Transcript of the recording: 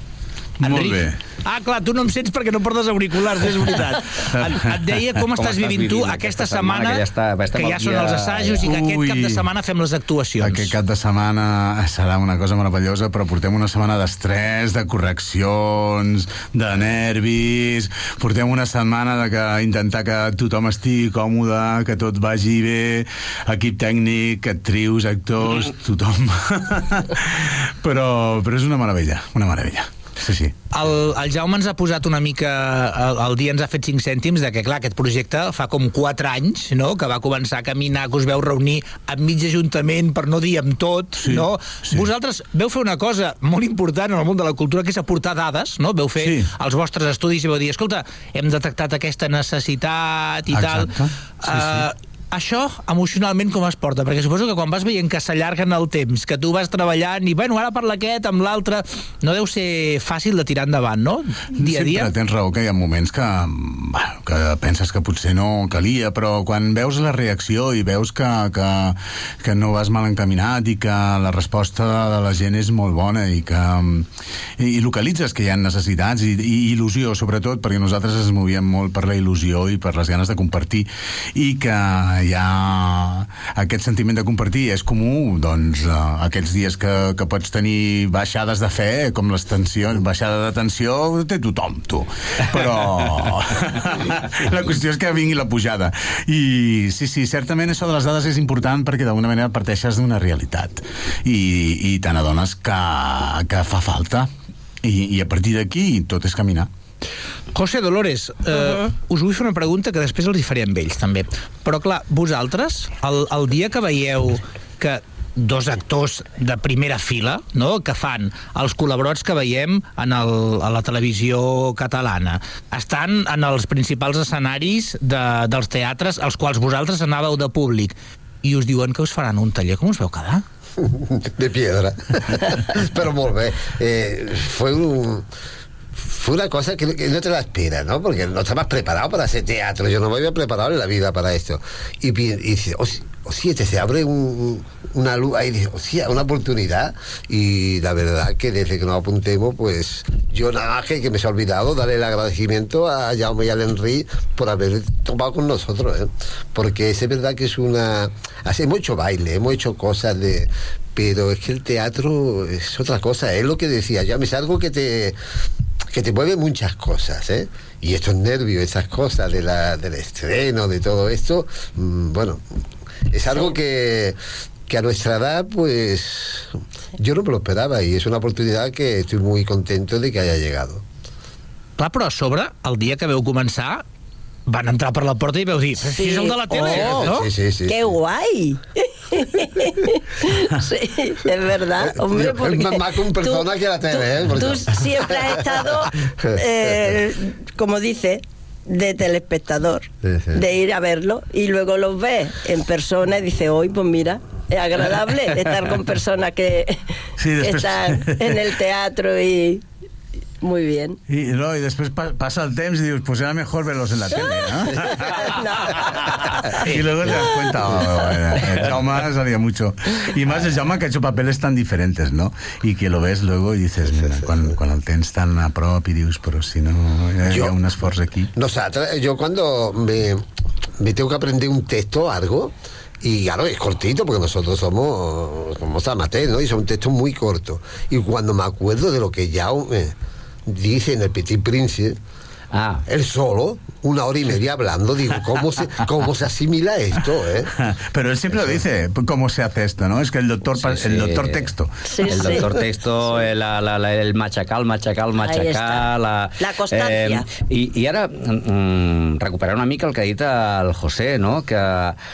Molt bé. Ah, clar, tu no em sents perquè no portes auriculars, és veritat. Et, et deia com, Com estàs estàs vivint tu vivint aquesta aquesta setmana, setmana, que ja està- que ja són dia- els assajos i que aquest cap de Ui. setmana fem les actuacions. Aquest cap de setmana serà una cosa meravellosa, però portem una setmana d'estrès, de correccions, de nervis, portem una setmana de que intentar que tothom estigui còmode, que tot vagi bé, equip tècnic, actrius, actors, tothom. però, però és una meravella, una meravella. Sí, sí. El, el Jaume ens ha posat una mica... El, el dia ens ha fet 5 cèntims de que, clar, aquest projecte fa com 4 anys, no?, que va començar a caminar, que us veu reunir amb mig ajuntament, per no dir amb tot, sí, no? Sí. Vosaltres veu fer una cosa molt important en el món de la cultura, que és aportar dades, no? Veu fer sí. els vostres estudis i veu dir, escolta, hem detectat aquesta necessitat i Exacte. tal. Sí, sí. Això, emocionalment, com es porta? Perquè suposo que quan vas veient que s'allarguen el temps, que tu vas treballant i, bueno, ara per aquest, amb l'altre, no deu ser fàcil de tirar endavant, no? Dia a dia. Sempre tens raó que hi ha moments que, bueno, que penses que potser no calia, però quan veus la reacció i veus que, que, que no vas mal encaminat i que la resposta de la gent és molt bona i que i, i localitzes que hi ha necessitats i, i il·lusió, sobretot, perquè nosaltres ens movíem molt per la il·lusió i per les ganes de compartir i que hi ha aquest sentiment de compartir és comú, doncs, eh, aquests dies que, que pots tenir baixades de fe, com les tensions, baixada de tensió, té tothom, tu. Però la qüestió és que vingui la pujada. I sí, sí, certament això de les dades és important perquè d'alguna manera parteixes d'una realitat i, i te n'adones que, que fa falta. I, I a partir d'aquí tot és caminar. José Dolores, eh, uh -huh. us vull fer una pregunta que després els hi faré amb ells, també. Però, clar, vosaltres, el, el dia que veieu que dos actors de primera fila no? que fan els col·laborats que veiem en el, a la televisió catalana. Estan en els principals escenaris de, dels teatres als quals vosaltres anàveu de públic i us diuen que us faran un taller. Com us veu quedar? de piedra. Pero molt bé. Eh, fue un fue una cosa que, no te la esperas, ¿no? Porque no estabas preparado para hacer teatro. Yo no me había preparado en la vida para esto. Y, y dices, oh, oh, sí, este se abre un, una luz ahí, dice, oh, sí, una oportunidad. Y la verdad que desde que nos apuntemos, pues yo nada más que, me se ha olvidado darle el agradecimiento a Jaume y a Henry por haber tomado con nosotros, ¿eh? Porque es verdad que es una... Hemos hecho baile, hemos hecho cosas de pero es que el teatro es otra cosa, es lo que decía, ya es algo que te que te mueve muchas cosas, ¿eh? Y estos nervios, esas cosas de la, del estreno, de todo esto, mmm, bueno, es algo que, que a nuestra edad, pues yo no me lo esperaba y es una oportunidad que estoy muy contento de que haya llegado. Clar, però a sobre, el dia que veu començar, van entrar per la porta i veu dir, sí. si és el de la tele, oh, ¿no? Sí, sí, sí. ¡Qué guay! sí, es verdad, hombre, porque... Es más con persona tú, que la tele, ¿eh? Tú, siempre has estado, eh, como dice, de telespectador, Sí, sí. de ir a verlo y luego los ves en persona y dices, hoy pues mira, es agradable estar con personas que Sí, están en el teatro y muy bien. Y, no, y después pa- pasa el temps y dices, pues era mejor verlos en la tele, ¿no? y luego te das cuenta, oh, bueno, el Jaume salía mucho. Y más el Jaume que ha hecho papeles tan diferentes, ¿no? Y que lo ves luego y dices, mira, quan, quan el tens tan a prop i dius, però si no, hi ha, hi ha un esforç aquí. Me, me tengo que aprender un texto, algo, y claro, es cortito porque nosotros somos, somos amateurs, ¿no? Y son textos muy cortos. Y cuando me acuerdo de lo que ya dice en el Petit Prince, ah. él solo, una hora y media hablando, digo, ¿cómo se, cómo se asimila esto, eh? Pero él siempre lo dice, cómo se hace esto, ¿no? Es que el doctor, el doctor texto. el doctor texto, el, la, la, el el machacar... está. La, La constància. Eh, i, I ara, mm, recuperar una mica el que ha dit el José, no? que